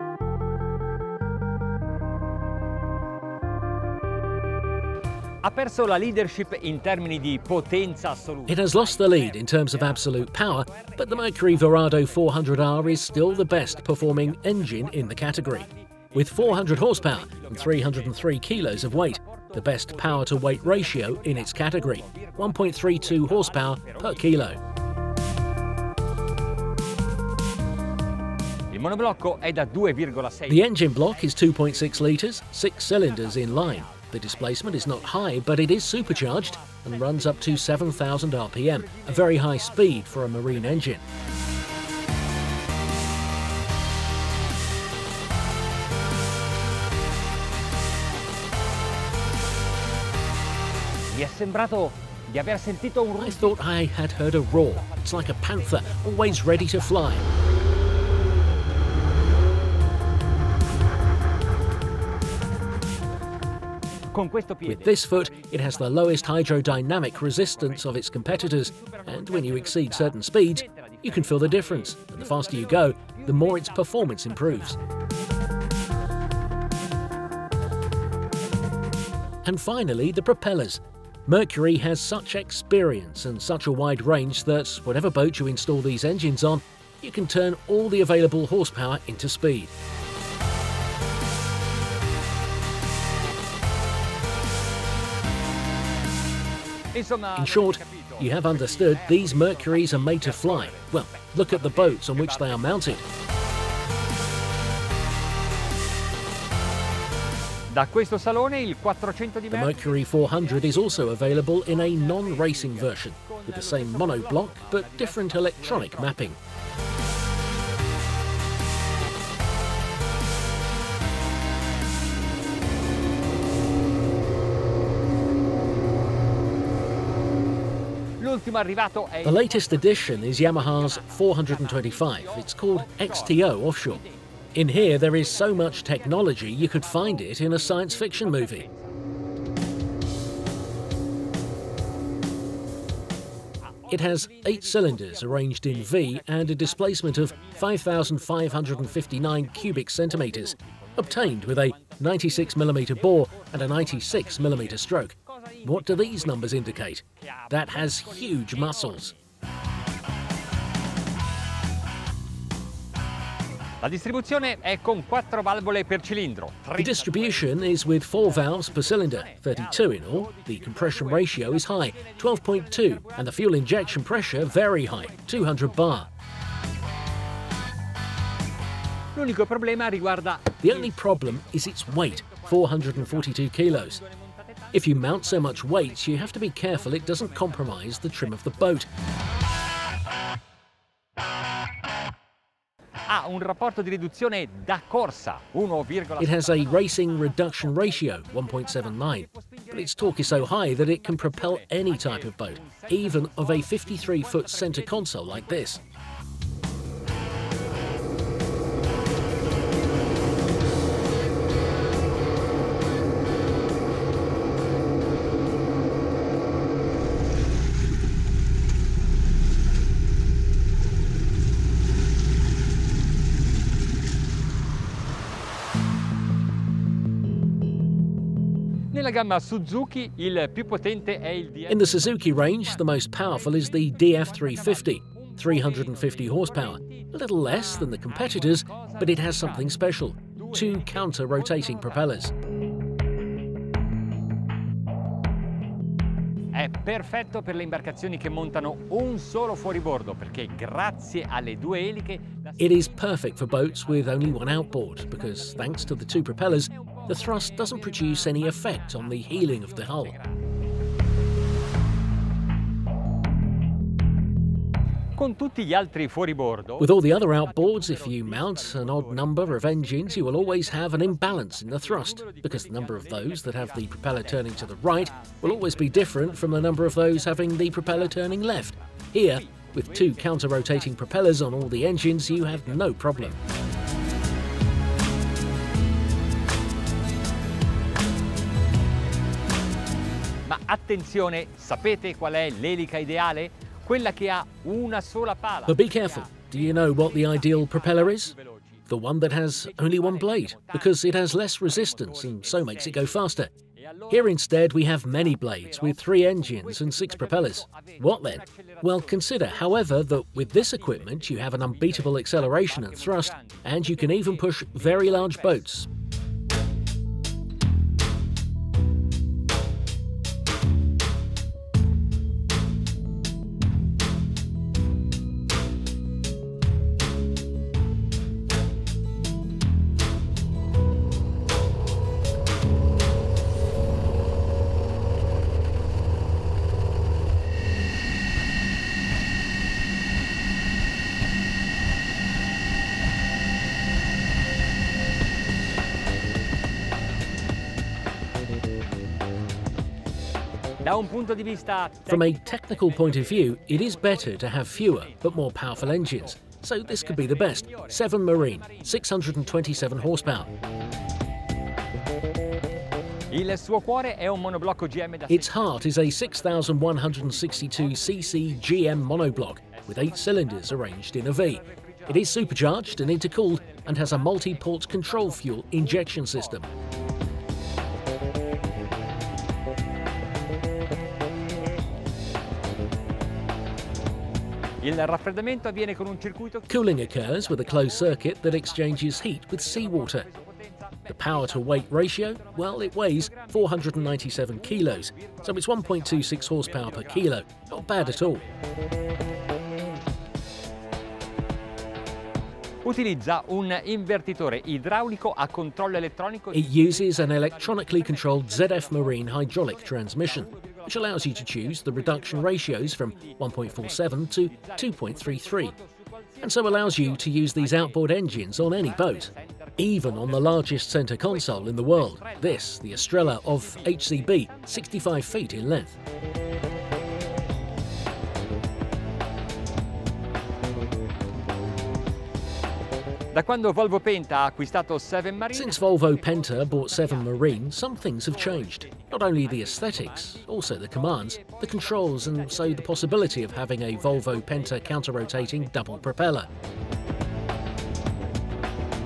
It has lost the lead in terms of absolute power, but the Mercury Verado 400R is still the best performing engine in the category. With 400 horsepower and 303 kilos of weight, the best power to weight ratio in its category, 1.32 horsepower per kilo. Il monoblocco è da 2,6 The engine block is 2.6 litres, six cylinders in line. The displacement is not high, but it is supercharged and runs up to 7,000 RPM, a very high speed for a marine engine. Mi è sembrato di aver sentito un I thought I had heard a roar. It's like a panther, always ready to fly. With this foot, it has the lowest hydrodynamic resistance of its competitors, and when you exceed certain speeds, you can feel the difference. And the faster you go, the more its performance improves. And finally, the propellers. Mercury has such experience and such a wide range that whatever boat you install these engines on, you can turn all the available horsepower into speed. In short, you have understood these Mercuries are made to fly. Well, look at the boats on which they are mounted. da questo salone il 400 di The Mercury Mercury 400 is also available in a non-racing version, with the same monoblock but different electronic mapping. The latest edition is Yamaha's 425. It's called XTO Offshore. In here, there is so much technology you could find it in a science fiction movie. It has eight cylinders arranged in V and a displacement of 5,559 cubic centimetres, obtained with a 96mm bore and a 96mm stroke. What do these numbers indicate? That has huge muscles. La distribuzione è con 4 valvole per cilindro. The distribution is with four valves per cylinder, 32 in all. The compression ratio is high, 12.2, and the fuel injection pressure very high, 200 bar. L'unico problema riguarda The only problem is its weight, 442 kilos. If you mount so much weight, you have to be careful it doesn't compromise the trim of the boat. ha un rapporto di riduzione da corsa 1,7 It has a racing reduction ratio, 1.79, but its torque is so high that it can propel any type of boat, even of a 53-foot center console like this. In the Suzuki range, the most powerful is the DF350, 350 horsepower, a little less than the competitors, but it has something special two counter rotating propellers. È perfetto per le imbarcazioni che montano un solo fuoribordo perché grazie alle due eliche It is perfect for boats with only one outboard because, thanks to the two propellers, the thrust doesn't produce any effect on the heeling of the hull. con tutti gli altri fuoribordo With all the other outboards, if you mount an odd number of engines, you will always have an imbalance in the thrust, because the number of those that have the propeller turning to the right will always be different from the number of those having the propeller turning left. Here, with two counter-rotating propellers on all the engines, you have no problem. Attenzione, sapete qual è l'elica ideale? Quella che ha una sola pala. But be careful. Do you know what the ideal propeller is? The one that has only one blade, because it has less resistance and so makes it go faster. Here instead we have many blades with three engines and six propellers. What then? Well, consider, however, that with this equipment you have an unbeatable acceleration and thrust, and you can even push very large boats. From a technical point of view, it is better to have fewer but more powerful engines. So this could be the best. 7 Marine, 627 horsepower. Its heart is a 6,162cc GM monoblock with 8 cylinders arranged in a V. It is supercharged and intercooled and has a multi-port control fuel injection system. Cooling occurs with a closed circuit that exchanges heat with seawater. The power to weight ratio, well, it weighs 497 kilos, so it's 1.26 horsepower per kilo. Not bad at all. Utilizza un invertitore idraulico a controllo elettronico. It uses an electronically controlled ZF Marine hydraulic transmission which allows you to choose the reduction ratios from 1.47 to 2.33, and so allows you to use these outboard engines on any boat, even on the largest centre console in the world, this, the Estrella of HCB, 65 feet in length. Since Volvo Penta bought Seven Marine, some things have changed. Not only the aesthetics, also the commands, the controls and so the possibility of having a Volvo Penta counter-rotating double propeller.